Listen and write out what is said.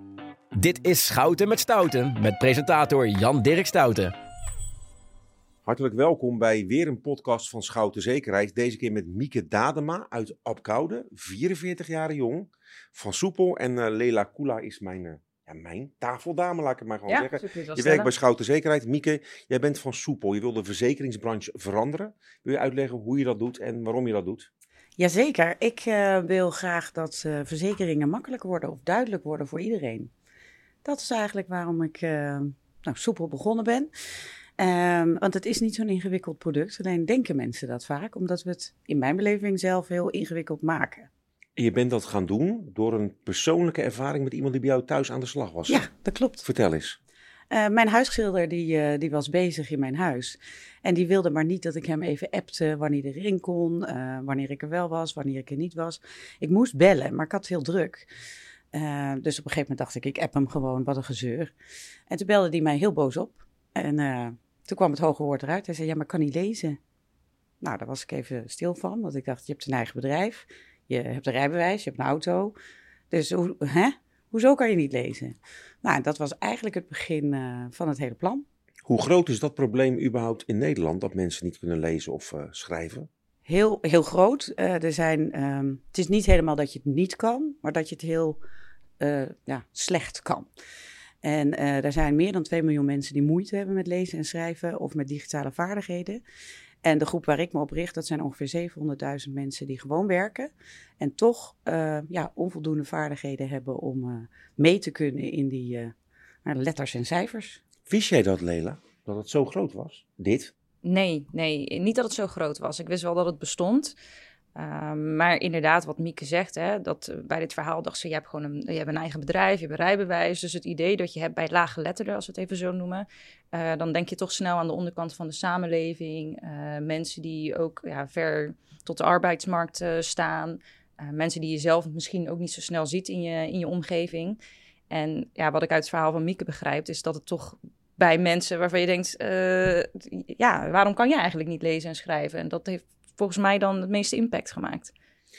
Dit is Schouten met Stouten met presentator Jan-Dirk Stouten. Hartelijk welkom bij weer een podcast van Schouten Zekerheid. Deze keer met Mieke Dadema uit Apkoude, 44 jaar jong, van Soepel. En uh, Lela Kula is mijn, uh, ja, mijn tafeldame, laat ik het maar gewoon Ja, zeggen. je stellen. werkt bij Schouten Zekerheid. Mieke, jij bent van Soepel. Je wil de verzekeringsbranche veranderen. Wil je uitleggen hoe je dat doet en waarom je dat doet? Jazeker, ik eh, wil graag dat eh, verzekeringen makkelijker worden of duidelijk worden voor iedereen. Dat is eigenlijk waarom ik eh, nou, soepel begonnen ben. Ehm, want het is niet zo'n ingewikkeld product, alleen denken mensen dat vaak, omdat we het in mijn beleving zelf heel ingewikkeld maken. Je bent dat gaan doen door een persoonlijke ervaring met iemand die bij jou thuis aan de slag was. Ja, dat klopt. Vertel eens. Eh, mijn huisschilder die, eh, die was bezig in mijn huis. En die wilde maar niet dat ik hem even appte wanneer hij erin kon, eh, wanneer ik er wel was, wanneer ik er niet was. Ik moest bellen, maar ik had het heel druk. Dus op een gegeven moment dacht ik, ik app hem gewoon, wat een gezeur. En toen belde hij mij heel boos op. En toen kwam het hoge woord eruit. Hij zei, ja, maar ik kan niet lezen. Nou, daar was ik even stil van, want ik dacht, je hebt een eigen bedrijf. Je hebt een rijbewijs, je hebt een auto. Dus hoe, hè? hoezo kan je niet lezen? Nou, dat was eigenlijk het begin eh, van het hele plan. Hoe groot is dat probleem überhaupt in Nederland, dat mensen niet kunnen lezen of eh, schrijven? Heel, heel groot. Eh, er zijn, ehm, het is niet helemaal dat je het niet kan, maar dat je het heel ja, slecht kan. En er zijn meer dan 2 miljoen mensen die moeite hebben met lezen en schrijven of met digitale vaardigheden. En de groep waar ik me op richt, dat zijn ongeveer 700.000 mensen die gewoon werken. En toch eh, ja, onvoldoende vaardigheden hebben om eh, mee te kunnen in die eh, nou, letters en cijfers. Wist jij dat, Lela? Dat het zo groot was? Dit? Nee, nee, niet dat het zo groot was. Ik wist wel dat het bestond. Ehm, maar inderdaad, wat Mieke zegt, hè, dat eh, bij dit verhaal dacht ze, je hebt gewoon een, je hebt een eigen bedrijf, je hebt een rijbewijs. Dus het idee dat je hebt bij laaggeletterden, als we het even zo noemen, eh, dan denk je toch snel aan de onderkant van de samenleving. Eh, mensen die ook ja, ver tot de arbeidsmarkt staan. Mensen die je zelf misschien ook niet zo snel ziet in je, in je omgeving. En ja, wat ik uit het verhaal van Mieke begrijp, is dat het toch bij mensen waarvan je denkt, ja, waarom kan je eigenlijk niet lezen en schrijven? En dat heeft volgens mij dan het meeste impact gemaakt.